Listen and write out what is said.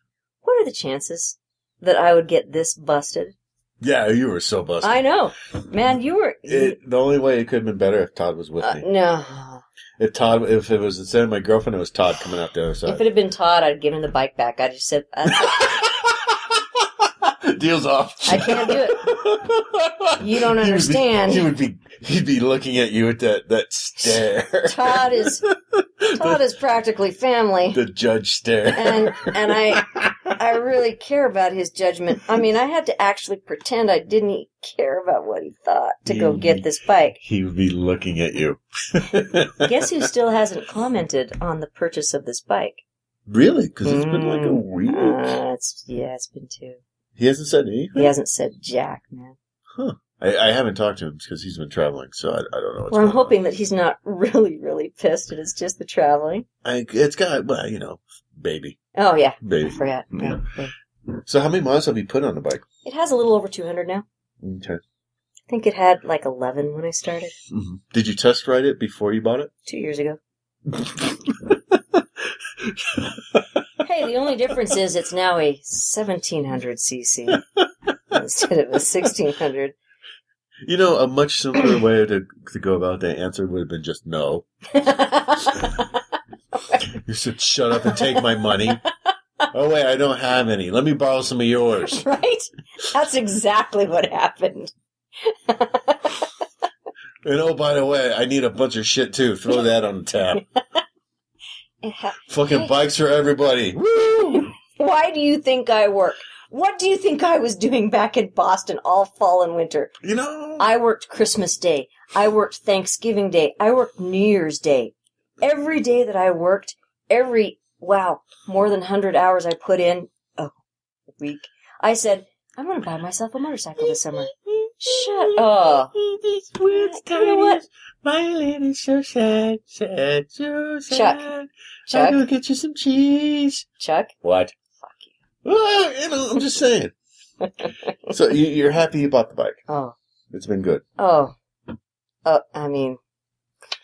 what are the chances that I would get this busted? Yeah, you were so busted. I know, man. You were It, the only way it could have been better if Todd was with uh, me. no. If Todd, if it was instead of my girlfriend, it was Todd coming out the other If side. it had been Todd, I'd given him the bike back. I just said, uh, I, Deals off. I can't do it. it. You don't understand. He would be. He'd be looking at you with that that stare. Todd is Todd is practically family, the judge stare. and and I I really care about his judgment. I mean, I had to actually pretend I didn't care about what he thought to go get this bike. he would be looking at you. Guess who still hasn't commented on the purchase of this bike? really? Because it's been like a Mm. week. Uh, it's, yeah, it's been two. he hasn't said anything. He hasn't said jack, man. I, I haven't talked to him because he's been traveling, so I, I don't know. What's Well, going I'm on. hoping that he's not really, really pissed and it's just the traveling. I, it's got well, you know, baby, Oh, yeah. I baby. forgot. Yeah. yeah. So how many miles have you put on the bike? It has a little over 200 now. Okay. I think it had like 11 when I started Mhm. Did you test ride it before you bought it? two years ago. hey, the only difference is it's now a 1700cc instead of a 1600. You know, a much simpler way to to go about the answer would have been just no. You said, "Shut up and take my money." oh wait, I don't have any. Let me borrow some of yours. right? That's exactly what happened. And oh, by the way, I need a bunch of shit too. Throw that on the tap. It ha- Fucking bikes for everybody. Woo! Why do you think I work? What do you think I was doing back in Boston all fall and winter? You know, I worked Christmas Day. I worked Thanksgiving Day. I worked New Year's Day. Every day that I worked, every, wow, more than 100 hours I put in a week, I said, I'm going to buy myself a motorcycle this summer. Shut up. This weird You know what? My lady's so sad, sad, so Chuck. Chuck, go get you some cheese. Chuck, What? Well, you know, I'm just saying. so you, you're happy you bought the bike. oh, It's been good. oh, oh, I mean,